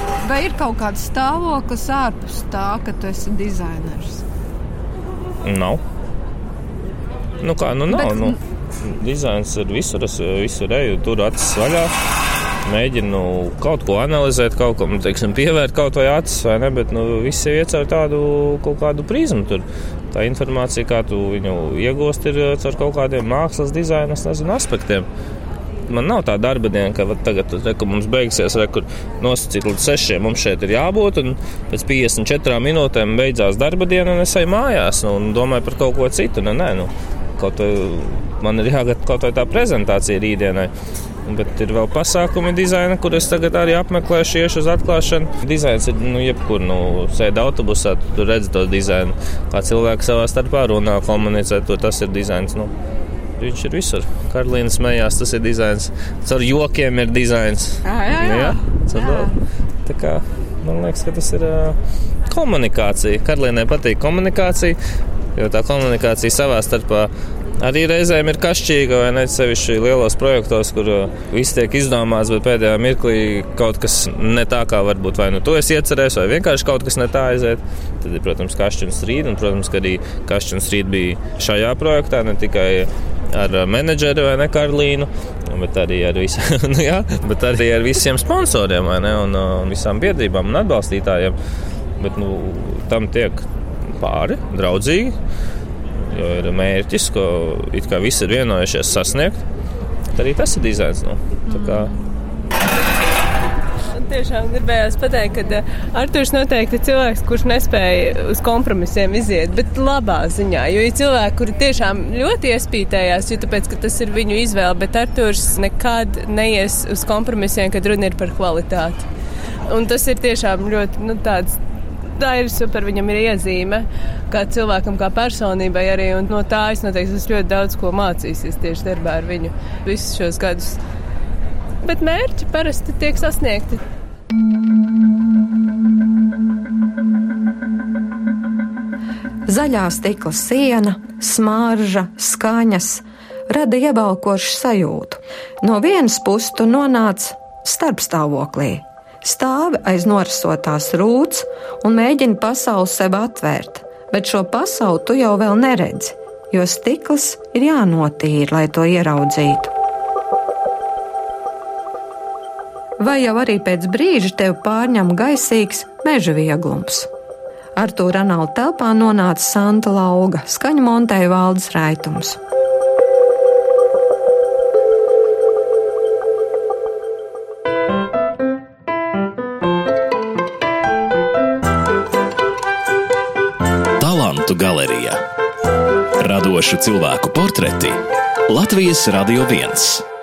Vai ir kaut kāds stāvoklis ārpus tā, ka tu esi dizainers? Nav. Nu kā, nu nav. Bet- Nu, dizains ir visur, es visur eju, tur acis vaļā. Mēģinu kaut ko analizēt, kaut ko teiksim, pievērt kaut vai acis, vai ne, bet nu, viss ir caur tādu kaut kādu prizmu. Tur. Tā informācija, kā tu viņu iegūsti, ir eh, caur kaut kādiem mākslas dizaina aspektiem. Man nav tā darba diena, ka tagad, re, ka mums beigsies, nosacīt līdz sešiem. Mums šeit ir jābūt, un pēc 54 minūtēm beidzās darba diena, un es eju mājās nu, un domāju par kaut ko citu. Nē, nē, nu, kaut vai, man ir jāgatavo kaut vai tā prezentācija rītdienai. Bet ir vēl pasākumi dizaina, kur es tagad arī apmeklēšu, iešu uz atklāšanu. Dizains ir nu, jebkur, nu, sēdi autobusā, tu redzi to dizainu. Kā cilvēki savā starpā runā, komunicē, to tas ir dizains. Nu. Viņš ir visur. Karolīna smējās, tas ir dizains. Caur jokiem ir dizains. Jā, jā, jā. jā, caur to. Tā kā, man liekas, ka tas ir ā, komunikācija. Karolīnai patīk komunikācija, jo tā komunikācija savā starpā arī reizēm ir kašķīga, vai ne sevišķi lielos projektos, kur ā, viss tiek izdomāts, bet pēdējā mirklī kaut kas ne tā kā varbūt vai nu to es iecerēju, vai vienkārši kaut kas ne tā aiziet. Tad ir, protams, kašķi un strīdi, un, protams, ka arī kašķi un strīdi bija šajā projektā, ne tikai ar menedžeri vai ne Karolīnu, bet arī ar, vis, nu, jā, bet arī ar visiem sponsoriem ne, un, un visām biedrībām un atbalstītājiem. Bet nu, tam tiek pāri, draudzīgi, jo ir mērķis, ko it kā visi ir vienojušies sasniegt. Tad arī tas ir dizains. Nu. Kā, tiešām gribējās pateikt, ka uh, Arthurs noteikti ir cilvēks, kurš nespēja uz kompromisiem iziet, bet labā ziņā. Jo ir cilvēki, kuri tiešām ļoti iespītējās, jo tāpēc, tas ir viņu izvēle, bet Arthurs nekad neies uz kompromisiem, kad runa ir par kvalitāti. Un tas ir tiešām ļoti nu, tāds. Tā ir super, viņam ir iezīme, kā cilvēkam, kā personībai arī. No tā es noteikti esmu ļoti daudz ko mācījusies tieši darbā ar viņu visus šos gadus. Bet mērķi parasti tiek sasniegti. Zaļā stikla siena, smarža, skaņas rada iebalkošu sajūtu. No vienas puses tu nonāc starpstāvoklī, stāvi aiz norisotās rūts un mēģini pasauli sev atvērt, bet šo pasauli tu jau vēl neredzi, jo stikls ir jānotīra, lai to ieraudzītu. Vai jau arī pēc brīža tev pārņem gaisīgs meža vieglums? Ar to Ranalda telpā nonāca Santa Lauga, skaņu montēja valdes raitums. Talantu galerija. Radošu cilvēku portreti Latvijas Radio 1.